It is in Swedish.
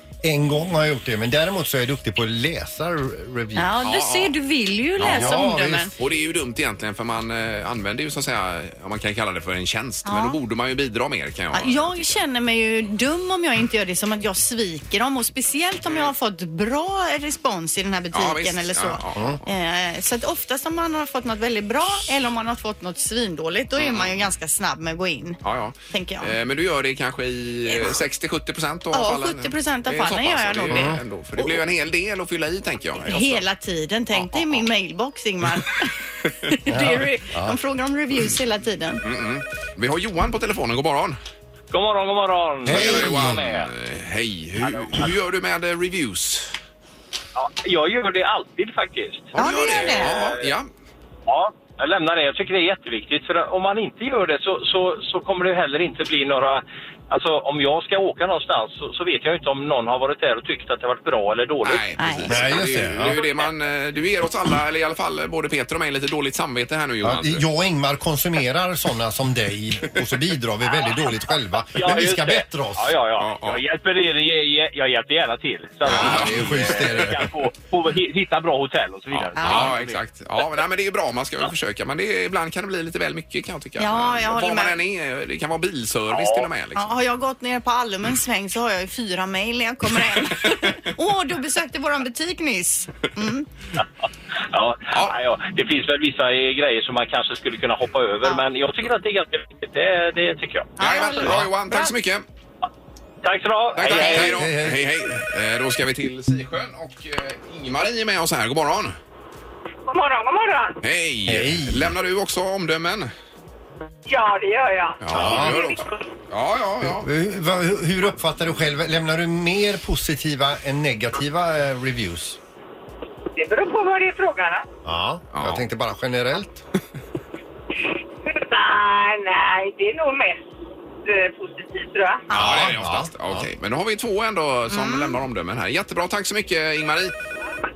En gång har jag gjort det, men däremot så är jag duktig på att läsa reviews. Ja, du ser, du vill ju läsa Ja, omdömen. Och det är ju dumt egentligen för man eh, använder ju så att säga, om man kan kalla det för en tjänst, men då borde man ju bidra mer kan jag Ja, Jag känner mig ju dum om jag inte gör det som att jag sviker dem och speciellt om jag har fått bra respons i den här butiken Ja, visst. eller så. Ja, ja, Eh, Så att oftast om man har fått något väldigt bra eller om man har fått något svindåligt då är man ju ganska snabb med att gå in. Ja, ja. Tänker jag. Eh, Men du gör det kanske i eh, 60-70 procent av Ja, fallen? 70% av Det är så fallen pass, gör jag så nog är det. Ändå, för det blir ju en hel del att fylla i tänker jag. Hela tiden. Tänk dig min mailbox, Ingmar. det är, re- de frågar om reviews hela tiden. Mm. Vi har Johan på telefonen, god morgon. God morgon, god morgon. Hej Johan! med. Eh, Hej! Hur, hur gör du med eh, reviews? Ja, jag gör det alltid faktiskt. Ja, det gör det. Ja, ja. Ja, jag lämnar det. Jag tycker det är jätteviktigt. För om man inte gör det så, så, så kommer det heller inte bli några... Alltså om jag ska åka någonstans så, så vet jag inte om någon har varit där och tyckt att det har varit bra eller dåligt. Nej, precis. Nej, just Det är det, ju- ja. det är ju det man, eh, du ger oss alla, eller i alla fall eh, både Peter och mig, lite dåligt samvete här nu Ja, Johan. jag och Ingmar konsumerar sådana som dig och så bidrar vi väldigt dåligt själva. Ja, Men vi just ska det. bättra oss. Ja, ja, ja. Ja, ja. Jag hjälper er. Jag, jag- jag hjälper gärna till. Så att Ja, det är schysst, det är vi det. kan få, få hi- hitta bra hotell och så vidare. Ja, exakt. Ja, men, nej, men det är ju bra. Man ska väl försöka. Men det är, ibland kan det bli lite väl mycket kan jag tycka. Eh, Ja, jag Var håller man med. än är. Det kan vara bilservice till och med. Ja, Liksom. har jag gått ner på Allum en sväng så har jag ju fyra mejl när jag kommer hem. Åh, du besökte våran butik nyss. Ja, Ja. ja. ja, det finns väl vissa eh, grejer som man kanske skulle kunna hoppa över, Ja. men jag tycker att det är ganska viktigt. Det, det tycker jag. Ja, jag men, håller bra med. Johan, tack så mycket. Tack så du ha. Tack, tack. Hej, hej. Hej, då. Hej, hej. Hej, hej. Eh, Då ska vi till Sisjön och eh, Ingmarie är med oss här. God morgon. God morgon, god morgon. Hej. Hej. Lämnar du också omdömen? Ja, det gör jag. Ja, det gör du också. Ja, ja, ja. Hur- vad- Hur uppfattar du själv? Lämnar du mer positiva än negativa eh, reviews? Det beror på vad det är frågan om. Ja. Ja. Jag tänkte bara generellt. Nej, Ah, nej, det är nog mest eh, positivt tror jag. Ja, det är det oftast. Okej, men då har vi två ändå som lämnar omdömen här. Jättebra, tack så mycket Ingmarie.